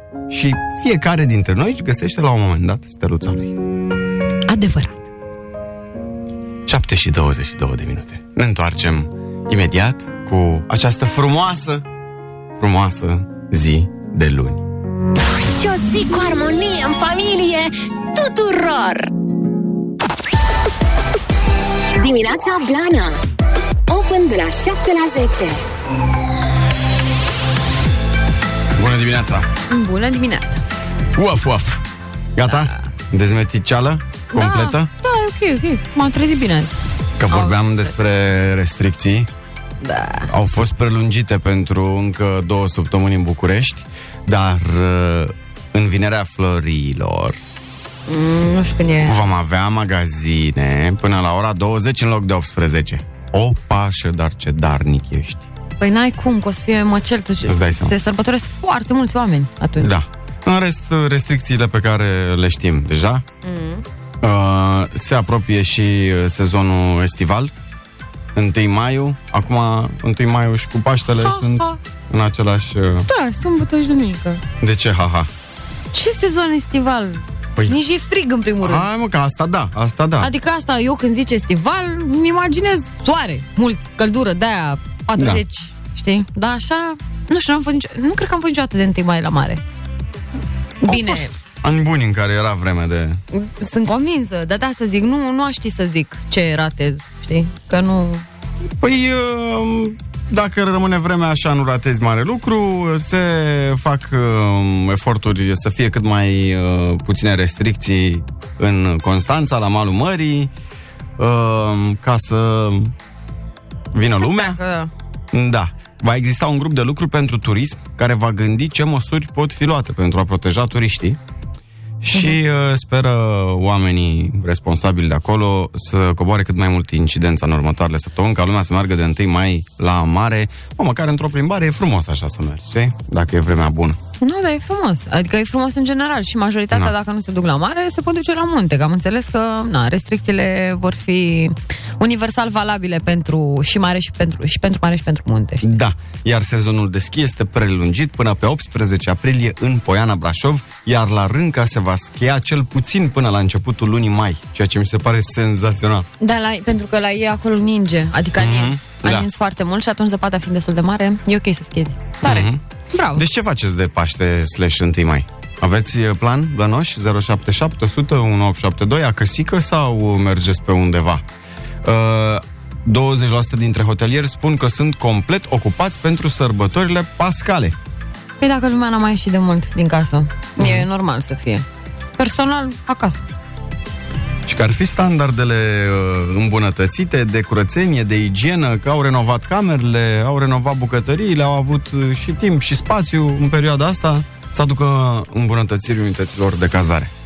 Și fiecare dintre noi își găsește la un moment dat steluța lui. adevărat. 7 și 22 de minute. Ne întoarcem imediat cu această frumoasă, frumoasă zi de luni. Și o zi cu armonie în familie tuturor! Dimineața Blana Open de la 7 la 10 Bună dimineața! Bună dimineața! Uaf, uaf! Gata? Dezmeticeală? Completă? Da, da, e ok, ok. M-am trezit bine. Că vorbeam despre restricții. Da. au fost prelungite pentru încă două săptămâni în București, dar uh, în vinerea florilor Mm, nu știu când e. vom avea magazine până la ora 20 în loc de 18. O pașă, dar ce darnic ești. Păi n-ai cum, că o să fie măcel. Tu, Îți dai seama. se sărbătoresc foarte mulți oameni atunci. Da. În rest, restricțiile pe care le știm deja. Mm. Uh, se apropie și uh, sezonul estival. 1 maiu. Acum 1 maiu și cu Paștele Ha, sunt ha. în același... uh, Da, sâmbătă și duminică. De ce, haha? Ce sezon estival? Păi- Nici e frig în primul rând. Hai mă, că asta da, asta da. Adică asta, eu când zic estival, Da. îmi imaginez soare, mult căldură, de-aia 40, știi? Dar așa, Nu știu, n-am fost nicio... nu cred că am fost niciodată de 1 mai la mare. Bine, Ani buni în care era vreme de... sunt convinsă, dar da, să zic, nu, nu aș ști să zic ce ratez, știi? Că nu... Păi, um, dacă rămâne vremea așa, nu ratezi mare lucru, se fac um, eforturi să fie cât mai uh, puține restricții în Constanța, la malul mării, um, ca să vină lumea. Că... Da. Va exista un grup de lucru pentru turism care va gândi ce măsuri pot fi luate pentru a proteja turiștii și uh, speră oamenii responsabili de acolo să coboare cât mai mult incidența în următoarele săptămâni, ca lumea să meargă de 1 mai la mare, o, măcar într-o plimbare e frumos așa să mergi, știi? Dacă e vremea bună. Nu, dar e frumos. Adică e frumos în general și majoritatea, Da. dacă nu se duc la mare, se pot duce la munte. Că am înțeles că na, restricțiile vor fi universal valabile pentru și mare și pentru, și pentru mare și pentru munte. știi? Da, iar sezonul de schi este prelungit până pe 18 aprilie în Poiana Brașov, iar la Rânca se va schia cel puțin până la începutul lunii mai, ceea ce mi se pare senzațional. Da, la, pentru că la ei acolo ninge, adică mm-hmm. a nins, a da. nins foarte mult și atunci zăpada fiind destul de mare, e ok să schedi. Tare. Mm-hmm. Bravo. Deci ce faceți de Paște slash 1 mai? Aveți eh, plan, Blănoș, 077 100 1872, acăsică sau mergeți pe undeva? Uh, 20% dintre hotelieri spun că sunt complet ocupați pentru sărbătorile pascale. Păi dacă lumea n-a mai ieșit de mult din casă, e Mhm. normal să fie. Personal, acasă. Și că ar fi standardele uh, îmbunătățite de curățenie, de igienă, că au renovat camerele, au renovat bucătăriile, au avut uh, și timp și spațiu în perioada asta să aducă îmbunătățiri unităților de cazare.